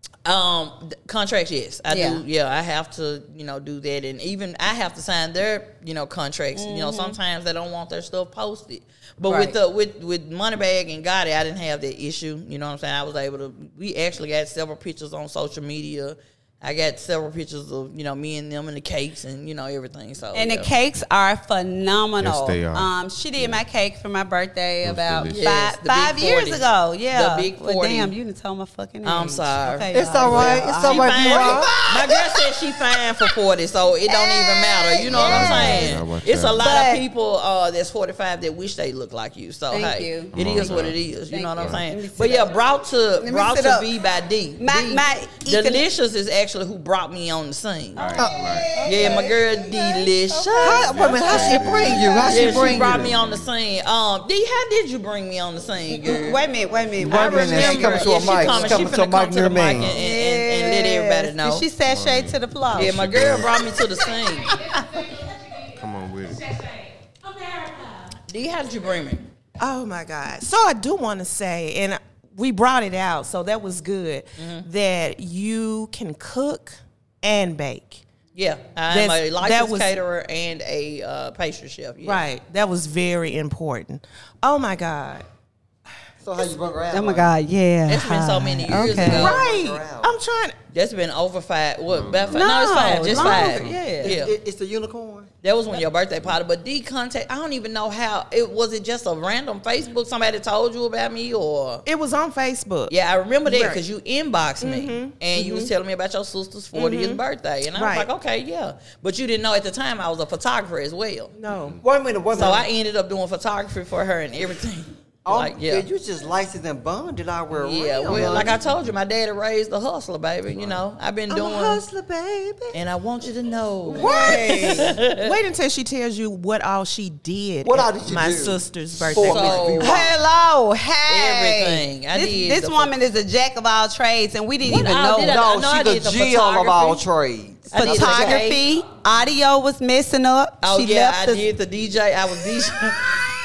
Um, th- contracts, yes, I Yeah. do. Yeah, I have to, you know, do that, and even I have to sign their, you know, contracts. You know, sometimes they don't want their stuff posted, but Mm-hmm. Right. with the with with Moneybag and Gotti, I didn't have that issue. You know what I'm saying? I was able to. We actually got several pictures on social media. I got several pictures of you know me and them and the cakes and you know everything. So And yeah. the cakes are phenomenal. Yes, they are. Um, she did my cake for my birthday about delicious. Yes, five, the five Big years 40. ago. Yeah, The Big Well, 40. damn, you done told my fucking. Age. I'm sorry. It's all right. It's all She right. fine. B-Rock. My girl said she fine for forty, so it don't even matter. You know what I'm Yeah, saying? watch It's a out. lot But- of people uh, that's 45 that wish they look like you. So Thank hey, you. it is what it is. Thank You know what you. I'm Let me saying? sit But yeah, up. brought to me brought sit to up. B by D. My- D. my econ- delicious is actually who brought me on the scene. Right. Oh. Yeah, my girl delicious. How, wait a minute. How she bring you? How she Yeah, bring she brought you? me on the scene. Um, D, how did you bring me on the scene, girl? Wait a minute. Wait a minute. I Wait a remember- minute. She coming to a Yeah, mic. She coming coming. finna to a mic come to near the me. mic and, and, and let everybody Yes. Did know. she sashay to the floor? Yeah, my girl brought me to the scene. Come on with it. D, how did you bring me? Oh my God. So I do want to say, and we brought it out, so that was good, Mm-hmm. that you can cook and bake. Yeah, I'm That's- a that licensed was- caterer and a uh, pastry chef. yeah. Right. That was very important. Oh my God. So how you bring her out? Oh my God. Yeah. That's been so many years Okay. ago. Right. I'm trying. That's been over five. What? About five, no, it's five. Just longer, five. yeah. Yeah. It- it's the unicorn. that was when your birthday party. But D contact. I don't even know how. It was it just a random Facebook somebody told you about me or. It was on Facebook. Yeah, I remember that because you inboxed me and you was telling me about your sister's 40th birthday. And I Right. was like, okay, yeah. But you didn't know at the time I was a photographer as well. No. Wait a minute. Wait a So minute. I ended up doing photography for her and everything. Oh, like, yeah. You Oh, just licensed and bonded all wear Yeah, around. well, like I told you, my daddy raised the hustler, baby. You know, I've been I'm doing. a hustler, baby. And I want you to know. Wait. Wait until she tells you what all she did. What at all did you my do? sister's birthday. For party. So- Miss B-Rock. Hello, hey. Everything. I this did this the- woman is a jack of all trades, and we didn't What even all know. did I- No, I know I she did the the Jill of all photography. trades. I did the Photography, audio was messing up. Oh she yeah, left I us. did the DJ. I was DJ.